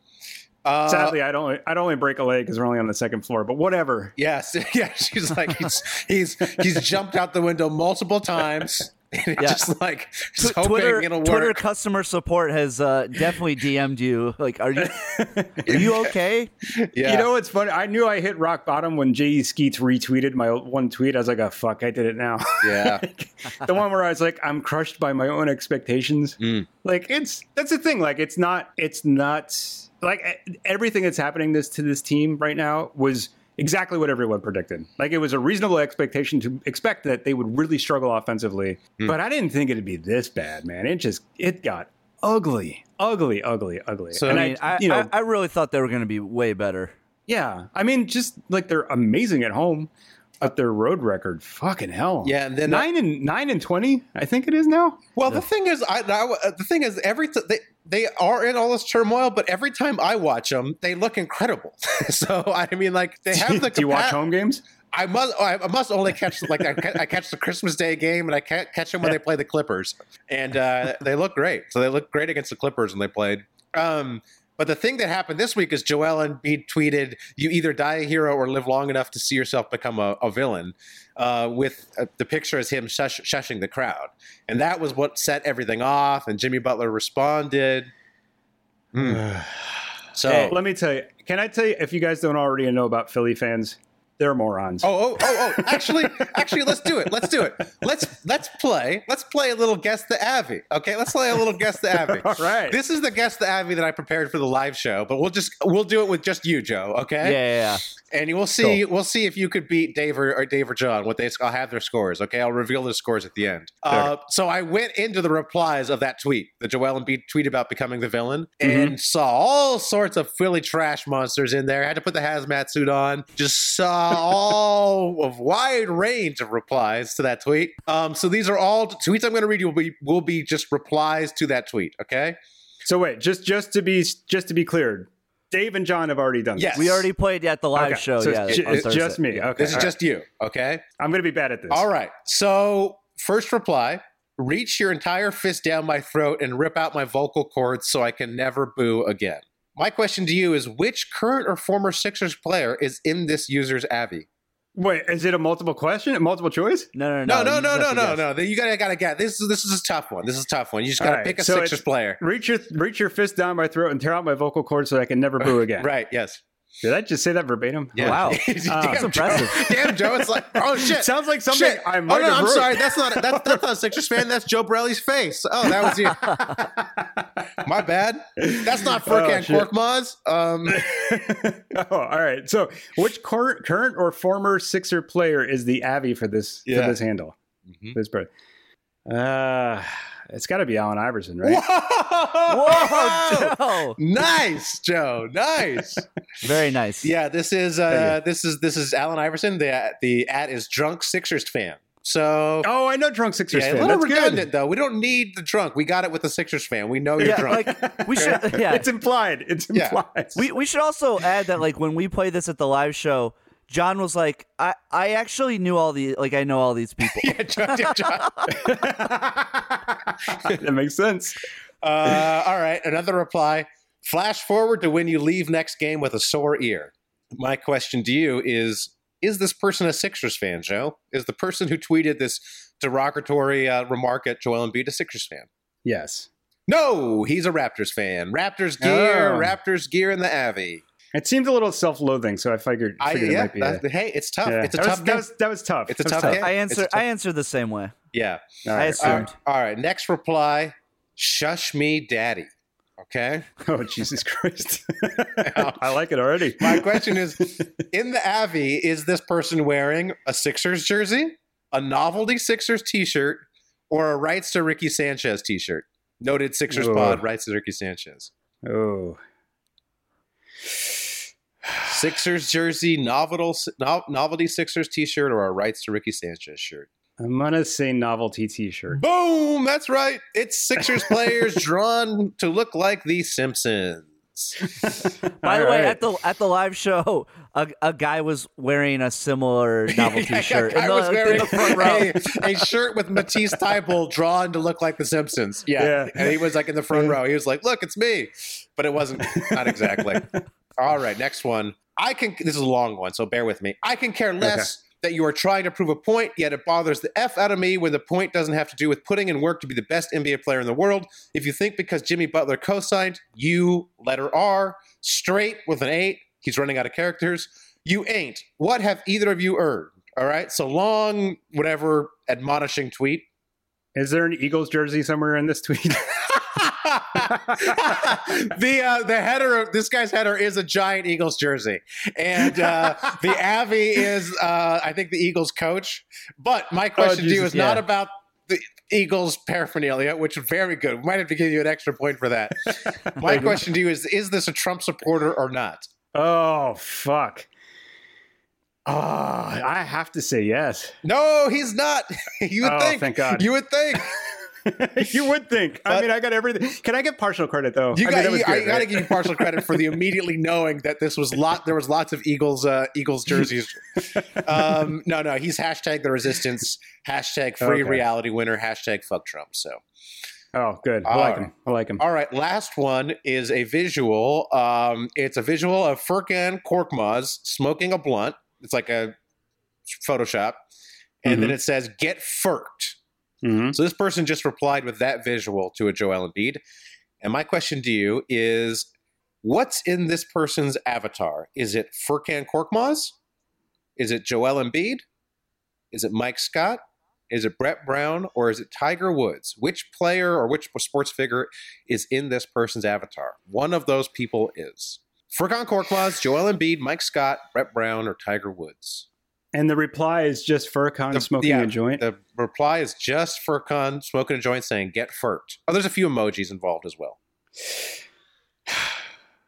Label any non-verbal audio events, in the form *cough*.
Uh, Sadly, I'd only I'd only break a leg because we're only on the second floor. But whatever. yes, *laughs* yeah. She's like, he's he's he's jumped out the window multiple times. *laughs* And it's Yeah. Just like just Tw- hoping Twitter, it'll work. Twitter customer support has uh, definitely DM'd you. Like, are you are you okay? yeah. You know what's funny? I knew I hit rock bottom when J.E. Skeets retweeted my one tweet. I was like, oh, fuck, I did it now. *laughs* yeah. the one where I was like, I'm crushed by my own expectations. Like it's that's the thing. Like it's not it's not like e- everything that's happening this to this team right now was exactly what everyone predicted. Like it was a reasonable expectation to expect that they would really struggle offensively. But I didn't think it'd be this bad, man. It just it got ugly, ugly, ugly, ugly. So, I and I, mean, I, you know, I, I really thought they were going to be way better. yeah. I mean, just like they're amazing at home. But their road record, fucking hell. Yeah, and then- uh, nine and nine and twenty, I think it is now. Well, the thing is, I, I- uh, the thing is, every t- they they are in all this turmoil, but every time I watch them, they look incredible. *laughs* so I mean, like they have the. *laughs* do you watch capa- home games? I must. oh, I I must only catch like I, ca- I catch the Christmas Day game, and I ca- catch them when they play the Clippers, and uh, they look great. So they look great against the Clippers when they played. Um, but the thing that happened this week is Joel Embiid tweeted, "You either die a hero or live long enough to see yourself become a, a villain." Uh, with uh, the picture is him shush, shushing the crowd, and that was what set everything off. And Jimmy Butler responded. Hmm. So. Hey, let me tell you. Can I tell you if you guys don't already know about Philly fans, they're morons. Oh, oh, oh, oh! Actually, actually, let's do it. Let's do it. Let's let's play. Let's play a little guess the Abby. Okay, let's play a little guess the Abby. *laughs* *laughs* All right. This is the guess the Abby that I prepared for the live show, but we'll just we'll do it with just you, Joe. Yeah, Okay. yeah, And we'll see we'll see if you could beat Dave or, or Dave or John. What they I'll have their scores. Okay, I'll reveal their scores at the end. Uh, so I went into the replies of that tweet, the Joel Embiid tweet about becoming the villain, and saw all sorts of Philly trash monsters in there. had to put the hazmat suit on. Just saw all of wide range of replies to that tweet. Um, so these are all tweets I'm going to read. You will be will be just replies to that tweet. Okay. So wait, just just to be just to be clear, Dave and John have already done this. Yes. yeah. We already played at the live Okay, show. so yeah, it's, ju- on it's Thursday. just me. Okay, This is just you. Okay. I'm gonna be bad at this. All right. So, first reply reach your entire fist down my throat and rip out my vocal cords so I can never boo again. My question to you is which current or former Sixers player is in this user's Abby? Wait, is it a multiple question? A multiple choice? No, No, no, no, no, no, you just no, have to no, guess. no. You gotta gotta get this is this is a tough one. This is a tough one. You just All gotta right, pick a so it's- Sixers player. Reach your reach your fist down my throat and tear out my vocal cords so I can never *laughs* boo again. Right, yes. Did I just say that verbatim? Yeah. *laughs* Wow. Uh, Damn, impressive. Joe. Damn, Joe. It's like, oh *laughs* *laughs* shit. Sounds like something Shit. I Oh might no, have I'm wrote. sorry. That's not that's that's *laughs* not a Sixers fan. That's Joe Brelli's face. Oh, that was you. My bad. That's not Furkan Oh, shit. Korkmaz. *laughs* Um, oh, all right. So, which current, current or former Sixer player is the Avi for this Yeah. for this handle? This bird. Uh, it's got to be Allen Iverson, right? Whoa, *laughs* Joe! *laughs* nice, Joe. Nice. Very nice. Yeah, this is uh, this is this is Allen Iverson. The the at is drunk Sixers fan. So. Oh, I know drunk Sixers Yeah, a fan. little That's redundant good. though. We don't need the drunk. We got it with the Sixers fan. We know you're yeah. drunk. *laughs* Like we *laughs* should. Yeah, It's implied. It's Yeah. implied. we we should also add that like when we play this at the live show, John was like, I, I actually knew all the like I know all *laughs* these people. John, John, John. *laughs* *laughs* that makes sense. Uh, all right, another reply. Flash forward to when you leave next game with a sore ear. My question to you is Is this person a Sixers fan, Joe? Is the person who tweeted this derogatory uh, remark at Joel Embiid a Sixers fan? Yes. No, he's a Raptors fan. Raptors gear, Oh. Raptors gear in the Abbey. It seemed a little self-loathing, so I figured, I, figured it yeah, might be. that- a- hey, it's tough. yeah. It's a that tough was, game. that was that was tough. It's a That tough was game. I It's answered tough. I answered the same way. Yeah. All I right. All assumed. right. All right. Next reply. Shush me, daddy. Okay. *laughs* Oh Jesus *laughs* Christ! *laughs* I like it already. My question is in the Abbey, is this person wearing a Sixers jersey, a novelty Sixers t shirt, or a rights to Ricky Sanchez t shirt? Noted Sixers Ooh. pod, rights to Ricky Sanchez. Oh, Sixers jersey, novelty, no, novelty Sixers t shirt, or a rights to Ricky Sanchez shirt. I'm gonna say novelty T-shirt. Boom! That's right. It's Sixers players drawn to look like the Simpsons. By the All way, right. at the at the live show, a, a guy was wearing a similar novelty *laughs* Yeah, shirt. I in the, was in the wearing *laughs* front row. a, a shirt with Matisse Thybulle drawn to look like The Simpsons. Yeah. Yeah. And he was like in the front row. He was like, look, it's me. But it wasn't, not exactly. All right, next one. I can, this is a long one, so bear with me. I can care less that you are trying to prove a point, yet it bothers the F out of me when the point doesn't have to do with putting in work to be the best NBA player in the world. If you think because Jimmy Butler co signed, you, letter R, straight with an eight, he's running out of characters. You ain't. What have either of you earned? All right. So long, whatever admonishing tweet. Is there an Eagles jersey somewhere in this tweet? *laughs* *laughs* the uh, the header of this guy's header is a giant Eagles jersey, and uh, *laughs* the Avi is uh, I think the Eagles coach. But my question to you Oh, Jesus, is not yeah. about the Eagles paraphernalia, which is very good. We might have to give you an extra point for *laughs* that. my question to you is: Is this a Trump supporter or not? oh fuck! Oh, I have to say yes. No, he's not. *laughs* you would Oh, think. thank God. You would think. *laughs* you would think. I But- mean, I got everything. Can I get partial credit though? You got. I mean, that you, was I good, got to right? give you partial credit for the immediately knowing that this was lot. There was lots of Eagles. Uh, Eagles jerseys. um, no, no. He's hashtag the resistance. Hashtag free Okay. reality winner. Hashtag fuck Trump. So. Oh, good. I All like right. him. I like him. All right, last one is a visual. Um, it's a visual of Furkan Korkmaz smoking a blunt. It's like a Photoshop, and Mm-hmm. then it says "Get Furked." Mhm. So this person just replied with that visual to a Joel Embiid. And my question to you is what's in this person's avatar? Is it Furkan Korkmaz? Is it Joel Embiid? Is it Mike Scott? Is it Brett Brown or is it Tiger Woods? Which player or which sports figure is in this person's avatar? One of those people is Furkan Korkmaz, Joel Embiid, Mike Scott, Brett Brown, or Tiger Woods. And the reply is just Furcon The- smoking yeah, a joint. The reply is just Furkan smoking a joint saying get furked. Oh, there's a few emojis involved as well.